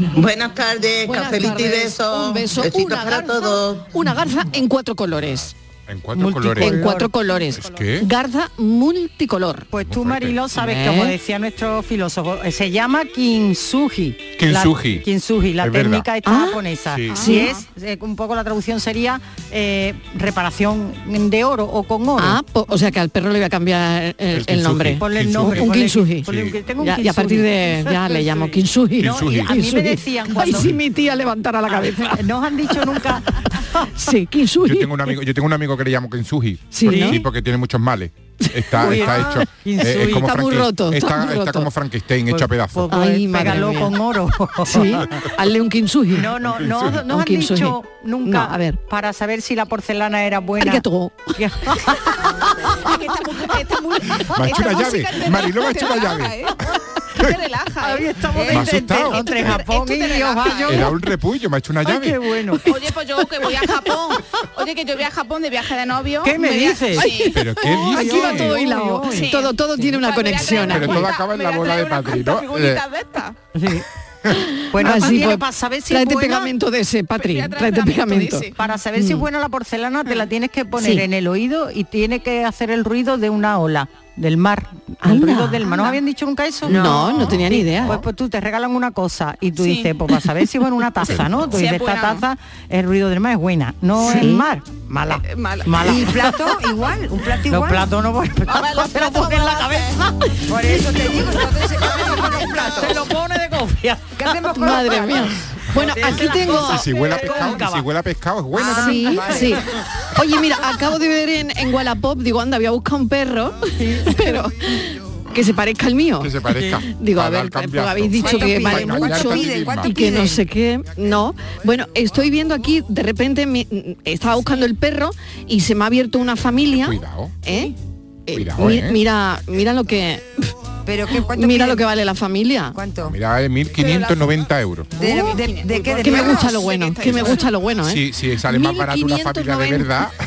Buenas tardes, Buenas cafelito y tardes, besos. Un beso. Besitos Una para garza, todos. una garza en cuatro colores. En cuatro colores. En cuatro colores. ¿Qué? Garza multicolor. ¿Eh? Pues tú, Marilo, sabes, como decía nuestro filósofo, eh, se llama kintsugi. Kintsugi. La, kintsugi, la Es verdad. técnica esta Ah. japonesa. Sí. Si Ah. es, eh, un poco la traducción sería eh, reparación de oro o con oro. Ah, po- o sea que al perro le voy a cambiar el, el kintsugi. nombre. Ponle el nombre, Un ponle- kintsugi. ponle un- tengo un Ya- Y a kintsugi. partir de ya le llamo kintsugi. No, y a mí me Kintsugi. decían Ay, cuando- si mi tía levantara la cabeza. No os han dicho nunca. sí, Yo tengo un amigo, yo tengo un amigo que le llamo Kensuji. Sí, Pues ¿no? sí, porque tiene muchos males. Está, Uy, está ah, hecho. Kintsugi. eh, es como Está muy Franken- roto, está Está, muy está roto. como Frankenstein hecho a pedazos. Pues, Ay, madre pégalo mía. con oro. Sí, hazle un kintsugi. No, no, no, no Un han kintsugi. dicho nunca No, a ver. para saber si la porcelana era buena. Arigato. Me ha hecho Esta una llave. música te- Mariló me ha te hecho una relaja, llave. Te ¿eh? relaja. Hoy estamos Me ha asustado. entre Japón Esto te y relaja, Ohio. Era un repullo, me ha hecho una llave. Oh, Oye, pues yo que voy a Japón. Oye, que yo voy a Japón de viaje de novio. ¿Qué me voy a- dices? Sí. ¿Pero qué dices? Aquí va todo Uy, hilado. uy, uy. Todo, todo tiene una conexión. Pero aquí. todo acaba en la bola de Patri, ¿no? figuritas Eh, Bueno, Así Patri, pues, para saber si es tráete buena- pegamento de ese, Patri. Tráete pegamento. Para saber si es Mm. buena la porcelana te la tienes que poner Sí. en el oído y tiene que hacer el ruido de una ola del mar. El ruido del mar. ¿No habían dicho nunca eso? No, no, tenía ni Sí. idea. Pues, pues tú te regalan una cosa y tú Sí. dices, pues para saber si es buena una taza, ¿no? Tú Si es dices, esta buena, ¿no? taza, el ruido del mar es buena, no Sí. el mar. Mala. mala. mala. ¿Y el plato igual? ¿Un plato igual? Los platos no voy te lo pones en la cabeza. Por eso te digo, entonces, ¿qué hacemos con los platos? Te lo pone de cofia. ¿Qué hacemos con los Madre platos? mía. Bueno, aquí tengo... Y si huele a pescado, y si huele a pescado es bueno Ah, también. sí, sí. Oye, mira, acabo de ver en, en Wallapop, digo, anda, voy a buscar un perro, pero que se parezca al mío. Que se parezca. Digo, a Para dar ver, porque cambiazo. habéis dicho ¿Cuánto que piden? vale ¿Cuánto mucho piden? ¿Cuánto y que no piden? sé qué. No. Bueno, estoy viendo aquí, de repente mi- estaba buscando el perro y se me ha abierto una familia. Cuidado. ¿eh? Eh, Cuidado, mi- ¿eh? Mira, mira lo que. Pero mira lo que vale la familia. ¿Cuánto? Mira, es 1.590 euros. ¿De, de- de qué? ¿De que me perros? gusta lo bueno, que me gusta lo bueno, ¿eh? Sí, sí, sale más barato una familia de 1590.